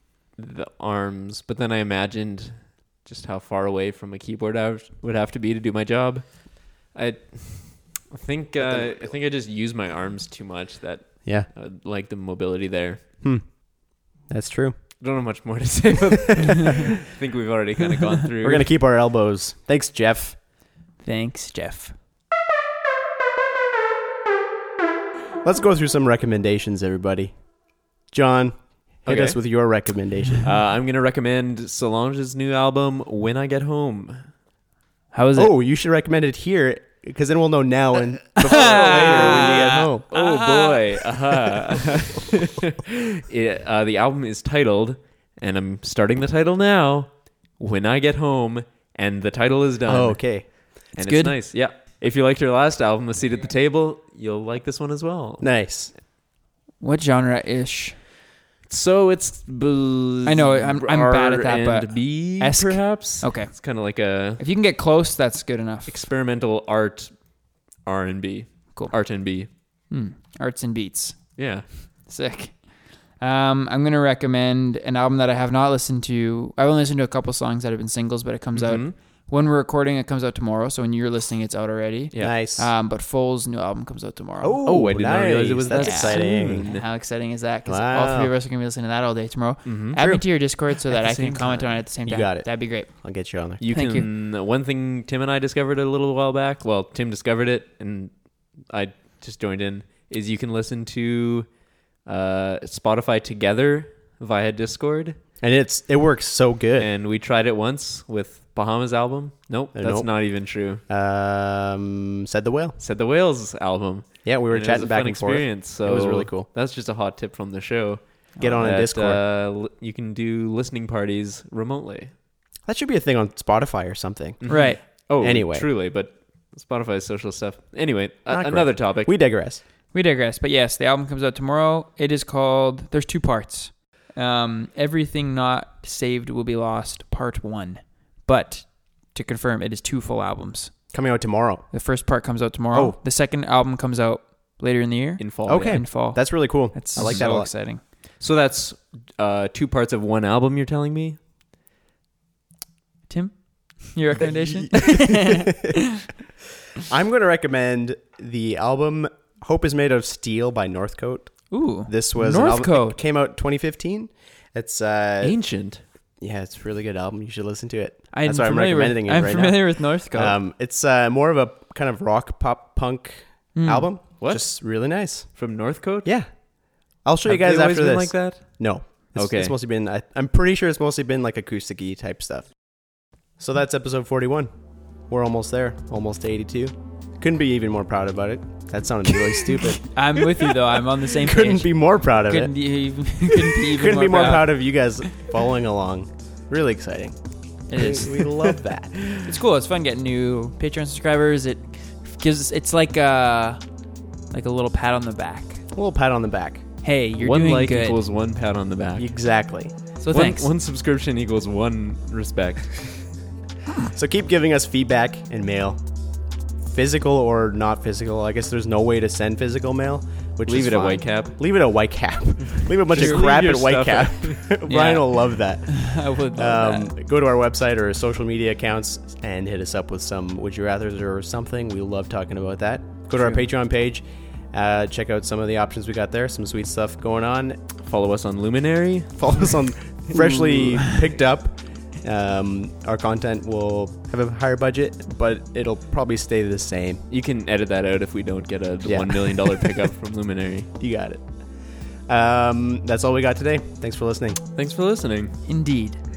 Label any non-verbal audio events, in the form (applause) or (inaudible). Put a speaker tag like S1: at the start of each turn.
S1: the arms, but then I imagined just how far away from a keyboard I was- would have to be to do my job. I I think uh, I think I just use my arms too much. That
S2: Yeah,
S1: I would like the mobility there.
S2: that's true.
S1: I don't have much more to say. About that. I think we've already kind of
S3: (laughs)
S1: gone through.
S2: We're gonna keep our elbows. Thanks, Jeff.
S3: Thanks, Jeff.
S2: Let's go through some recommendations, everybody. John, hit
S1: Okay.
S2: us with your recommendation.
S1: Uh, I'm gonna recommend Solange's new album "When I Get Home."
S3: How is it?
S2: Oh, you should recommend it here because then we'll know now
S1: (laughs)
S2: and before or later when you get home.
S1: Oh boy. Uh-huh. (laughs) It- uh, the album is titled, and I'm starting the title now. When I get home, and the title is done.
S2: Oh, okay.
S1: and it's
S3: good.
S1: nice. Yeah. If you liked your last album, The Seat at the Table, you'll like this one as well.
S2: Nice.
S3: What genre ish?
S1: So it's bl-
S3: I know, I'm- I'm bad at that, but
S1: B
S3: esque?
S1: perhaps.
S3: Okay.
S1: It's kind of like a
S3: If you can get close, that's good enough.
S1: experimental art R and B.
S3: Cool.
S1: Art and B.
S3: Hmm. Arts and Beats.
S1: Yeah.
S3: Sick. Um, I'm gonna recommend an album that I have not listened to. I've only listened to a couple songs that have been singles, but it comes out
S1: Mhm.
S2: Mm-hmm.
S3: when we're recording. It comes out tomorrow, so when you're listening, it's out already.
S1: Yeah. Ah.
S2: Nice.
S3: Um, but Foal's new album comes out tomorrow.
S2: oh,
S1: Oh, I
S2: I
S1: did
S2: did
S1: not realize it was
S2: That's
S3: that
S2: exciting.
S1: soon.
S3: How exciting is that? Because all
S2: Wow. Mm-hmm.
S3: three of us are gonna be listening to that all day tomorrow.
S1: Mhm.
S3: Add me to your Discord so
S1: At
S3: that
S1: the
S3: I can
S1: same
S3: comment
S1: time.
S3: on it at the same
S2: You
S3: time.
S2: got it. Mm-hmm.
S3: That'd be great.
S2: I'll get you on there.
S1: You
S3: Thank you.
S1: can. uh, One thing Tim and I discovered a little while back. Well, Tim discovered it, and I just joined in. Is you can listen to uh, Spotify together via Discord,
S2: And it's it works so good.
S1: and we tried it once with Bahamas album. Nope,
S2: Uh,
S1: that's
S2: nope.
S1: not even true.
S2: Um, said the whale.
S1: Said the Whales album.
S2: Yeah, we were
S1: and it was
S2: chatting
S1: a
S2: back
S1: fun
S2: and forth.
S1: experience. So
S2: It was really cool.
S1: That's just a hot tip from the show.
S2: Get on a
S1: that,
S2: Discord.
S1: Uh, li- you can do listening parties remotely.
S2: that should be a thing on Spotify or something.
S3: Right.
S1: Oh,
S2: Mm-hmm. Anyway.
S1: truly, but Spotify's social stuff. Anyway, a-
S2: Not great.
S1: another topic.
S2: We digress.
S3: We digress, but yes, the album comes out tomorrow. It is called. There's two parts. Um, Everything not saved will be lost, part one. But to confirm, it is two full albums.
S2: Coming out tomorrow.
S3: The first part comes out tomorrow.
S2: Oh.
S3: The second album comes out later in the year.
S1: in fall.
S2: Okay.
S1: yeah.
S3: in fall.
S2: That's really cool.
S3: That's
S2: I like
S3: so
S2: that a lot.
S3: exciting.
S1: So that's uh, two parts of one album. You're telling me?
S3: Tim, your
S2: (laughs)
S3: recommendation?
S2: I'm going to recommend the album Hope is Made of Steel by Northcote.
S3: Ooh,
S2: This was an album-
S3: Northcote.
S2: it came out 2015. It's uh
S1: Ancient.
S2: yeah, it's a really good album. You should listen to it.
S3: I'm
S2: That's why I'm
S3: familiar with-
S2: recommending it
S3: I'm
S2: right now.
S3: familiar with Northcote.
S2: Um, it's uh, more of a kind of rock pop punk
S3: Hmm.
S2: album.
S1: What?
S2: Just really nice.
S1: From Northcote.
S2: Yeah. I'll show
S1: Have
S2: you guys
S1: they always
S2: after
S1: been
S2: this.
S1: like that.
S2: No. It's,
S1: Okay.
S2: It's mostly been I, I'm pretty sure it's mostly been like acoustic y type stuff. So that's episode 41. We're almost there. Almost to 82. Couldn't be even more proud about it. That sounded (laughs) really stupid.
S3: I'm with you though. I'm on the same
S2: (laughs) Couldn't
S3: page.
S2: be more proud of
S3: couldn't
S2: it.
S3: be even, (laughs) couldn't be even
S2: Couldn't
S3: more
S2: be more
S3: proud.
S2: proud of you guys following along. Really exciting.
S3: It is.
S2: We love that.
S3: It's cool. It's fun getting new Patreon subscribers. It gives us- it's like a like a little pat on the back.
S2: A little pat on the back.
S3: Hey, you're
S1: one
S3: doing
S1: like
S3: good.
S1: equals one pat on the back.
S2: Exactly.
S3: so
S1: one,
S3: thanks.
S1: one subscription equals one
S2: (laughs)
S1: respect.
S2: So keep giving us feedback and mail, physical or not physical. I guess there's no way to send physical mail. Which
S1: Leave
S2: is
S1: it at
S2: fine.
S1: Whitecap.
S2: Leave it at White Cap. (laughs) leave a bunch
S1: Just
S2: of crap
S1: leave
S2: at
S1: your
S2: White Cap.
S1: stuff
S2: (laughs)
S1: (laughs)
S2: Brian
S3: Yeah.
S2: will love that.
S3: (laughs) I would love
S2: Um,
S3: that.
S2: go to our website or social media accounts and hit us up with some would you rather's or something. We love talking about that. Go to our
S3: True.
S2: Patreon page. Uh, check out some of the options we got there. Some sweet stuff going on.
S1: Follow us on Luminary.
S2: Follow us on freshly picked up. Um, our content will have a higher budget, but it'll probably stay the same.
S1: You can edit that out if we don't get a
S2: Yeah.
S1: one million
S2: (laughs)
S1: dollar pickup from Luminary.
S2: You got it. Um, that's all we got today. Thanks for listening.
S1: Thanks for listening.
S3: Indeed.